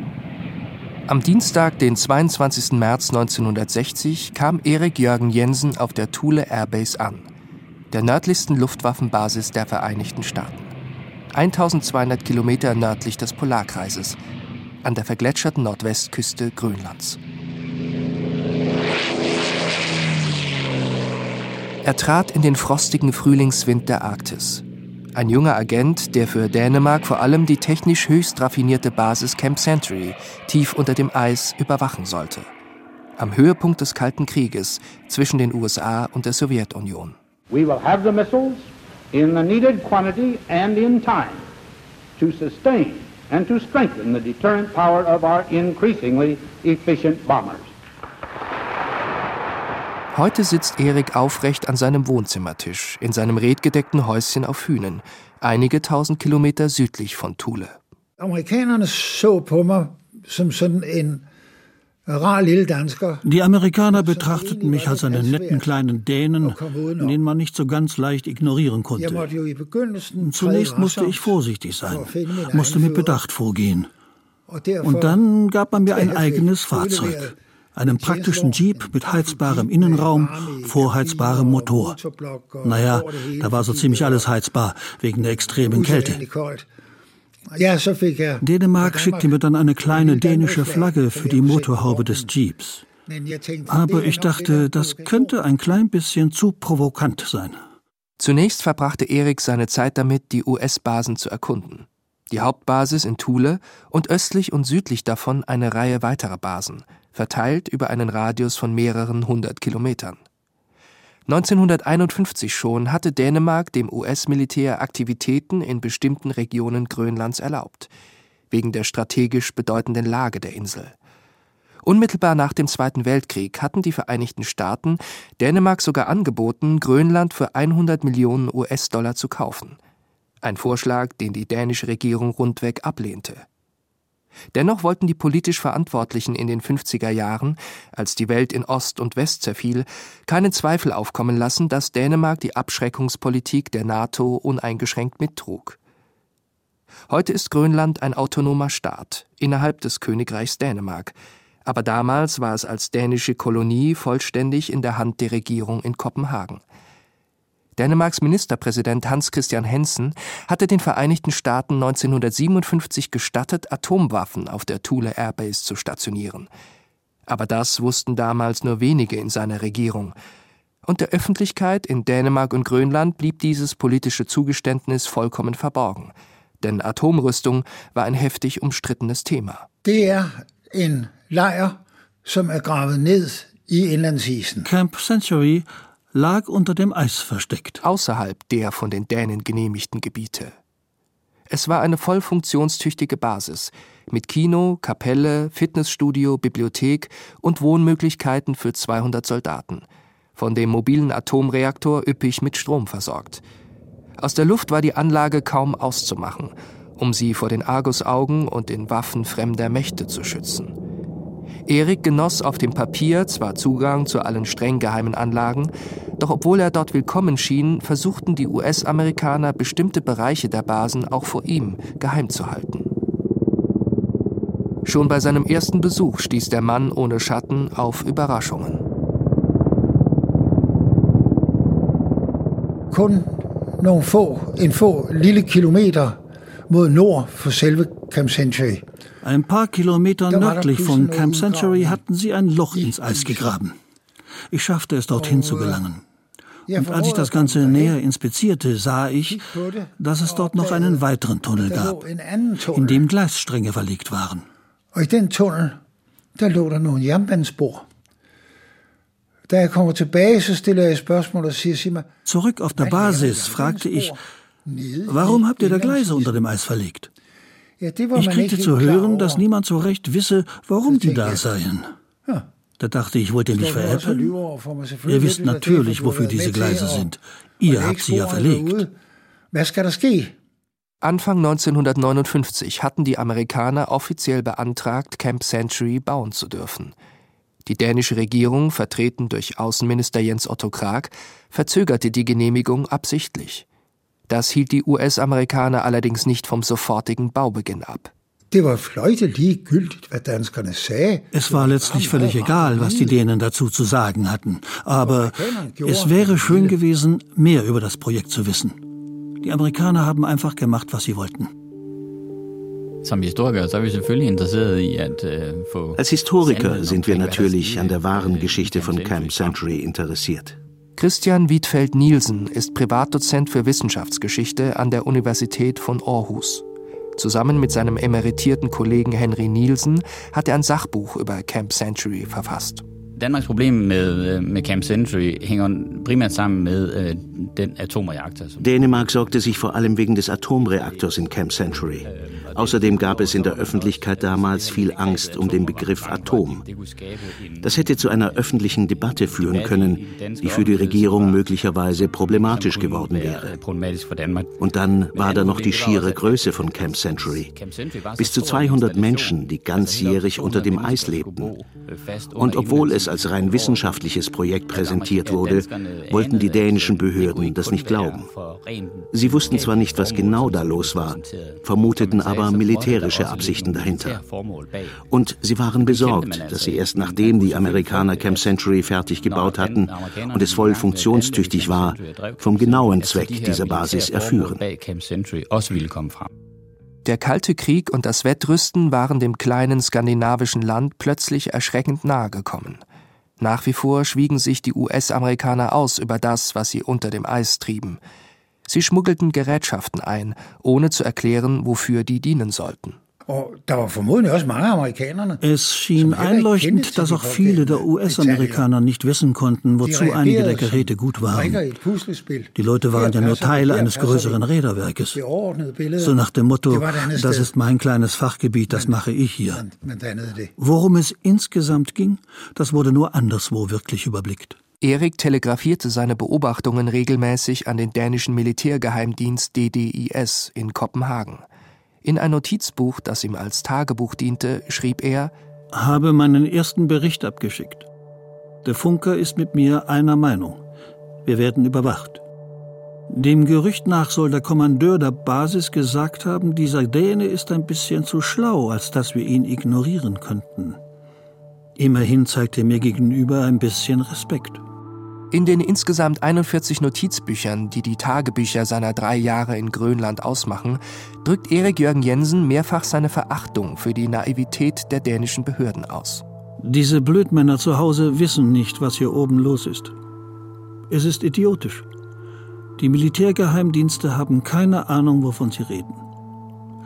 Am Dienstag, den 22. März 1960, kam Erik Jørgen Jensen auf der Thule Airbase an, der nördlichsten Luftwaffenbasis der Vereinigten Staaten. 1200 Kilometer nördlich des Polarkreises, an der vergletscherten Nordwestküste Grönlands. Er trat in den frostigen Frühlingswind der Arktis. Ein junger Agent, der für Dänemark vor allem die technisch höchst raffinierte Basis Camp Century tief unter dem Eis überwachen sollte. Am Höhepunkt des Kalten Krieges zwischen den USA und der Sowjetunion. We will have the missiles in the needed quantity and in time to sustain and to strengthen the deterrent power of our increasingly efficient bombers. Heute sitzt Erik aufrecht an seinem Wohnzimmertisch in seinem redgedeckten Häuschen auf Hünen, einige tausend Kilometer südlich von Thule. Amerikanerne så på mig som sådan en. Die Amerikaner betrachteten mich als einen netten kleinen Dänen, den man nicht so ganz leicht ignorieren konnte. Zunächst musste ich vorsichtig sein, musste mit. Bedacht vorgehen. Und dann gab man mir ein eigenes Fahrzeug. einem praktischen Jeep mit heizbarem Innenraum, vorheizbarem Motor. Naja, da war so ziemlich alles heizbar, wegen der extremen Kälte. Dänemark schickte mir dann eine kleine dänische Flagge für die Motorhaube des Jeeps. Aber ich dachte, das könnte ein klein bisschen zu provokant sein. Zunächst verbrachte Erik seine Zeit damit, die US-Basen zu erkunden. Die Hauptbasis in Thule und östlich und südlich davon eine Reihe weiterer Basen, verteilt über einen Radius von mehreren hundert Kilometern. 1951 schon hatte Dänemark dem US-Militär Aktivitäten in bestimmten Regionen Grönlands erlaubt, wegen der strategisch bedeutenden Lage der Insel. Unmittelbar nach dem Zweiten Weltkrieg hatten die Vereinigten Staaten Dänemark sogar angeboten, Grönland für 100 Millionen US-Dollar zu kaufen. Ein Vorschlag, den die dänische Regierung rundweg ablehnte. Dennoch wollten die politisch Verantwortlichen in den 50er Jahren, als die Welt in Ost und West zerfiel, keinen Zweifel aufkommen lassen, dass Dänemark die Abschreckungspolitik der NATO uneingeschränkt mittrug. Heute ist Grönland ein autonomer Staat innerhalb des Königreichs Dänemark, aber damals war es als dänische Kolonie vollständig in der Hand der Regierung in Kopenhagen. Dänemarks Ministerpräsident Hans Christian Hensen hatte den Vereinigten Staaten 1957 gestattet, Atomwaffen auf der Thule Airbase zu stationieren. Aber das wussten damals nur wenige in seiner Regierung. Und der Öffentlichkeit in Dänemark und Grönland blieb dieses politische Zugeständnis vollkommen verborgen. Denn Atomrüstung war ein heftig umstrittenes Thema. Der in lejr, som er gravet ned i indlandsisen. Camp Century lag unter dem Eis versteckt. Außerhalb der von den Dänen genehmigten Gebiete. Es war eine voll funktionstüchtige Basis mit Kino, Kapelle, Fitnessstudio, Bibliothek und Wohnmöglichkeiten für 200 Soldaten. Von dem mobilen Atomreaktor üppig mit Strom versorgt. Aus der Luft war die Anlage kaum auszumachen, um sie vor den Argusaugen und den Waffen fremder Mächte zu schützen. Erik genoss auf dem Papier zwar Zugang zu allen streng geheimen Anlagen, doch obwohl er dort willkommen schien, versuchten die US-Amerikaner bestimmte Bereiche der Basen auch vor ihm geheim zu halten. Schon bei seinem ersten Besuch stieß der Mann ohne Schatten auf Überraschungen. Kun nogle få, en få lille kilometer mod nord for selve Camp Century. Ein paar Kilometer nördlich von Camp Century hatten sie ein Loch ins Eis gegraben. Ich schaffte es, dorthin zu gelangen. Und als ich das Ganze näher inspizierte, sah ich, dass es dort noch einen weiteren Tunnel gab, in dem Gleisstränge verlegt waren. Og i den tunnel, der lå der nogle jernbanespor. Da jeg kommer tilbage, så stiller jeg spørgsmål og siger, sig mig, Zurück auf der Basis fragte ich, warum habt ihr da Gleise unter dem Eis verlegt? Ich kriegte zu hören, dass niemand so recht wisse, warum die da seien. Da dachte ich, wollt ihr mich veräppeln? Ihr wisst natürlich, wofür diese Gleise sind. Ihr habt sie ja verlegt. Anfang 1959 hatten die Amerikaner offiziell beantragt, Camp Century bauen zu dürfen. Die dänische Regierung, vertreten durch Außenminister Jens Otto Krag, verzögerte die Genehmigung absichtlich. Das hielt die US-Amerikaner allerdings nicht vom sofortigen Baubeginn ab. Es war letztlich völlig egal, was die Dänen dazu zu sagen hatten. Aber es wäre schön gewesen, mehr über das Projekt zu wissen. Die Amerikaner haben einfach gemacht, was sie wollten. Als Historiker sind wir natürlich an der wahren Geschichte von Camp Century interessiert. Christian Wiedfeld Nielsen ist Privatdozent für Wissenschaftsgeschichte an der Universität von Aarhus. Zusammen mit seinem emeritierten Kollegen Henry Nielsen hat er ein Sachbuch über Camp Century verfasst. Danmarks Problem med, med Camp Century hænger primært sammen med øh, den atomreaktor. Dänemark sorgte sich vor allem wegen des Atomreaktors in Camp Century. Außerdem gab es in der Öffentlichkeit damals viel Angst um den Begriff Atom. Das hätte zu einer öffentlichen Debatte führen können, die für die Regierung möglicherweise problematisch geworden wäre. Und dann war da noch die schiere Größe von Camp Century. Bis zu 200 Menschen, die ganzjährig unter dem Eis lebten. Und obwohl es als rein wissenschaftliches Projekt präsentiert wurde, wollten die dänischen Behörden das nicht glauben. Sie wussten zwar nicht, was genau da los war, vermuteten aber, aber militärische Absichten dahinter. Und sie waren besorgt, dass sie erst nachdem die Amerikaner Camp Century fertig gebaut hatten und es voll funktionstüchtig war, vom genauen Zweck dieser Basis erführen. Der Kalte Krieg und das Wettrüsten waren dem kleinen skandinavischen Land plötzlich erschreckend nahe gekommen. Nach wie vor schwiegen sich die US-Amerikaner aus über das, was sie unter dem Eis trieben. Sie schmuggelten Gerätschaften ein, ohne zu erklären, wofür die dienen sollten. Es schien einleuchtend, dass auch viele der US-Amerikaner nicht wissen konnten, wozu einige der Geräte gut waren. Die Leute waren ja nur Teil eines größeren Räderwerkes. So nach dem Motto, das ist mein kleines Fachgebiet, das mache ich hier. Worum es insgesamt ging, das wurde nur anderswo wirklich überblickt. Erik telegrafierte seine Beobachtungen regelmäßig an den dänischen Militärgeheimdienst DDIS in Kopenhagen. In ein Notizbuch, das ihm als Tagebuch diente, schrieb er Habe meinen ersten Bericht abgeschickt. Der Funker ist mit mir einer Meinung. Wir werden überwacht. Dem Gerücht nach soll der Kommandeur der Basis gesagt haben, dieser Däne ist ein bisschen zu schlau, als dass wir ihn ignorieren könnten. Immerhin zeigt er mir gegenüber ein bisschen Respekt. In den insgesamt 41 Notizbüchern, die die Tagebücher seiner drei Jahre in Grönland ausmachen, drückt Erik Jürgen Jensen mehrfach seine Verachtung für die Naivität der dänischen Behörden aus. Diese Blödmänner zu Hause wissen nicht, was hier oben los ist. Es ist idiotisch. Die Militärgeheimdienste haben keine Ahnung, wovon sie reden.